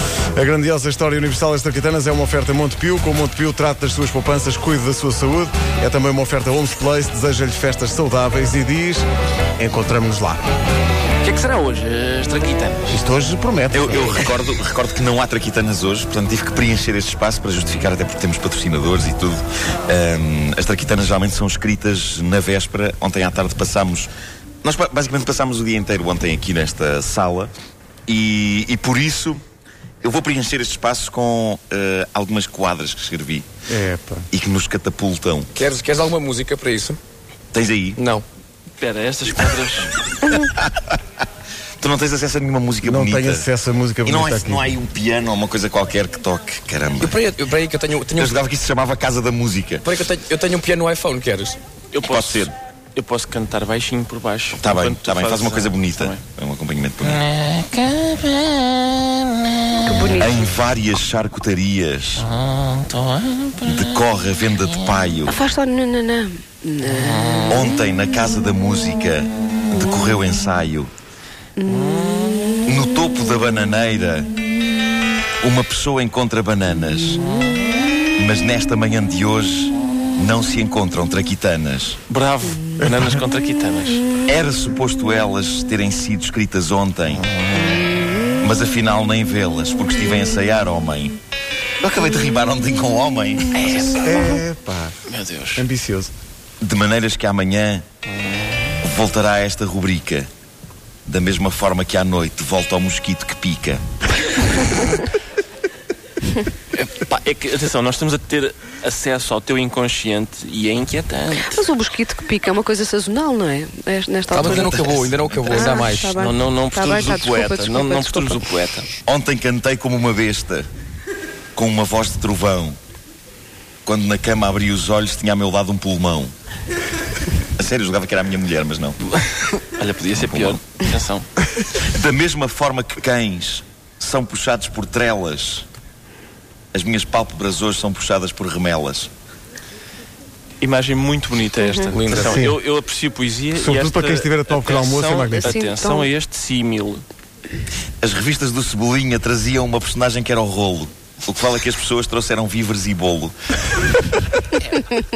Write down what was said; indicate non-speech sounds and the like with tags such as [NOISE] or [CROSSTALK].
A grandiosa história universal das Traquitanas é uma oferta Montepio. Com Montepio, trate das suas poupanças, cuide da sua saúde. É também uma oferta Homes Place, deseja-lhe festas saudáveis e diz: encontramos-nos lá. O que é que será hoje, as traquitanas? Isto hoje promete. Eu, eu recordo, recordo que não há traquitanas hoje, portanto tive que preencher este espaço para justificar, até porque temos patrocinadores e tudo. Ahm, as traquitanas geralmente são escritas na véspera. Ontem à tarde passámos. Nós ba- basicamente passámos o dia inteiro ontem aqui nesta sala e, e por isso eu vou preencher este espaço com ah, algumas quadras que escrevi Epa. e que nos catapultam. Queres, queres alguma música para isso? Tens aí? Não. Espera, estas quadras. [LAUGHS] Tu não tens acesso a nenhuma música Não bonita. tenho acesso a música E não há, bonita aqui. não há aí um piano ou uma coisa qualquer que toque. Caramba. Eu para aí, eu para aí que eu tenho, tenho Eu um, julgava que isso se chamava Casa da Música. para aí que eu tenho, eu tenho um piano no iPhone, queres? Eu Pode ser. Eu posso cantar baixinho por baixo. Está Tá bem, enquanto tu está bem, faz fazes uma a- coisa Tá bonita. bem. É um acompanhamento bonito. Em várias charcutarias decorre a venda de paio. Faz só nananã. Ontem, na Casa da Música, decorreu ensaio. No topo da bananeira, uma pessoa encontra bananas. Mas nesta manhã de hoje, não se encontram traquitanas. Bravo, bananas com traquitanas. Era suposto elas terem sido escritas ontem, mas afinal nem vê-las, porque estive a ensaiar, homem. Eu acabei de rimar ontem com homem. Epá, Meu Deus. ambicioso. De maneiras que amanhã voltará a esta rubrica, da mesma forma que à noite volta ao mosquito que pica. Pá, é que, atenção, nós estamos a ter acesso ao teu inconsciente e é inquietante. Mas o mosquito que pica é uma coisa sazonal, não é? Neste- Nesta Calma, Tá, ainda altura. não acabou, ainda não acabou, ainda há Ah, mais. tá bem. Não, não, não Tá bem, perturbes tá, o desculpa, poeta. desculpa, não não desculpa. perturbes o poeta. Ontem cantei como uma besta, com uma voz de trovão. Quando na cama abri os olhos, tinha ao meu lado um pulmão. A sério, julgava que era a minha mulher, mas não. Olha, podia ser Não, pior. Atenção. Da mesma forma que cães são puxados por trelas, as minhas pálpebras hoje são puxadas por remelas. Imagem muito Uhum. bonita esta. Linda. Atenção, Sim. eu, eu aprecio poesia. e Sobretudo esta- para quem estiver a tomar um pequeno almoço, é atenção- magnífico. Assim, Atenção tão- a este símil. As revistas do Cebolinha traziam uma personagem que era o rolo. O que fala que as pessoas trouxeram víveres e bolo.